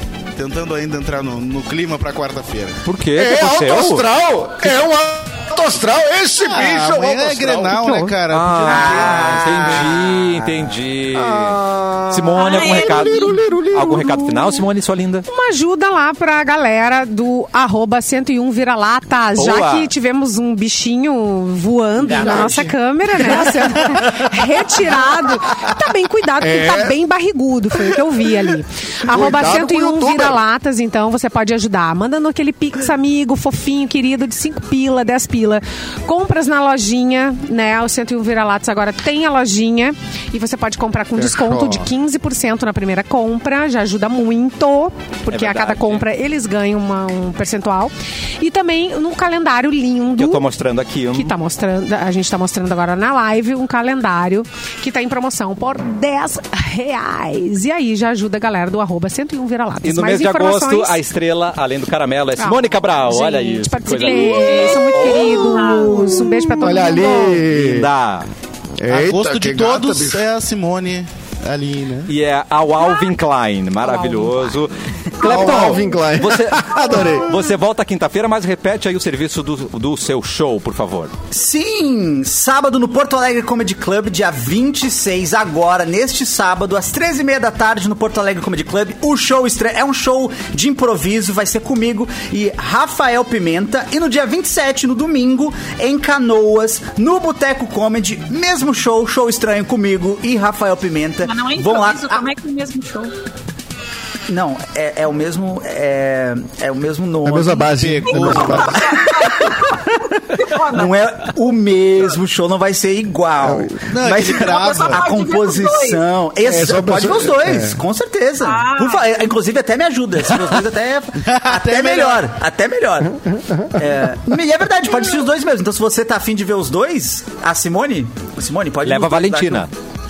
tentando ainda entrar no, no clima pra quarta-feira. Por quê? É que tipo, alto aconteceu? astral. É um alto astral. Esse bicho é um amanhã alto é astral. Grenal, né, cara? Ah, entendi, entendi. Ah. Simone, algum é Ai, recado? liru, liru, liru, Algum recado final, Simone, sua linda? Uma ajuda lá pra galera do arroba 101 vira-latas, já Boa. que tivemos um bichinho voando na nossa câmera, né? Sendo retirado. Tá bem cuidado, porque É. tá bem barrigudo, foi o que eu vi ali. Arroba com o 101 youtuber. vira-latas, então você pode ajudar. Mandando aquele pix amigo, fofinho, querido, de 5 pila, 10 pila. Compras na lojinha, né? O 101 vira-latas agora tem a lojinha e você pode comprar com desconto de 15% na primeira compra, já ajuda muito, porque É a cada verdade. compra eles ganham uma- um percentual. E também num calendário lindo. Que eu tô mostrando aqui. hum. que tá mostrando, a gente tá mostrando agora na live um calendário que tá em promoção por 10 reais. E aí já ajuda a galera do arroba 101 vira-latas. E no Mais mês de agosto, informações- a estrela, além do caramelo, é Ah, Simone Cabral. gente, Olha isso. que coisa participei. linda. São muito queridos. Um beijo pra todo Olha mundo. ali. Linda. Eita, Gosto que de gata, todos bicho. é a Simone ali, né? E é ao Alvin Klein, maravilhoso. Clepton, Ao Alvin Klein. Você, Adorei. Você volta quinta-feira, mas repete aí o serviço do, do seu show, por favor. Sim, sábado no Porto Alegre Comedy Club, dia 26, agora, neste sábado, às 13h30 da tarde, no Porto Alegre Comedy Club. O show estre- é um show de improviso, vai ser comigo e Rafael Pimenta. E no dia 27, no domingo, em Canoas, no Boteco Comedy, mesmo show, show estranho comigo e Rafael Pimenta. Mas não é Vão lá. improviso, como é que é o mesmo show? Ah, Não, é, é o mesmo. É, é o mesmo nome. É a mesma base. É a mesma base. Não é o mesmo show, não vai ser igual. Não, é mas que ele grava. a composição. Esse, É, só pode ver pra- os dois, é. com certeza. Ah. Por favor, inclusive até me ajuda. Se vocês até, é até, Até melhor. Até melhor. É, e é verdade, pode ser os dois mesmo. Então, se você tá afim de ver os dois, a Simone. Simone, pode ir Leva nos dois, a Valentina. tá?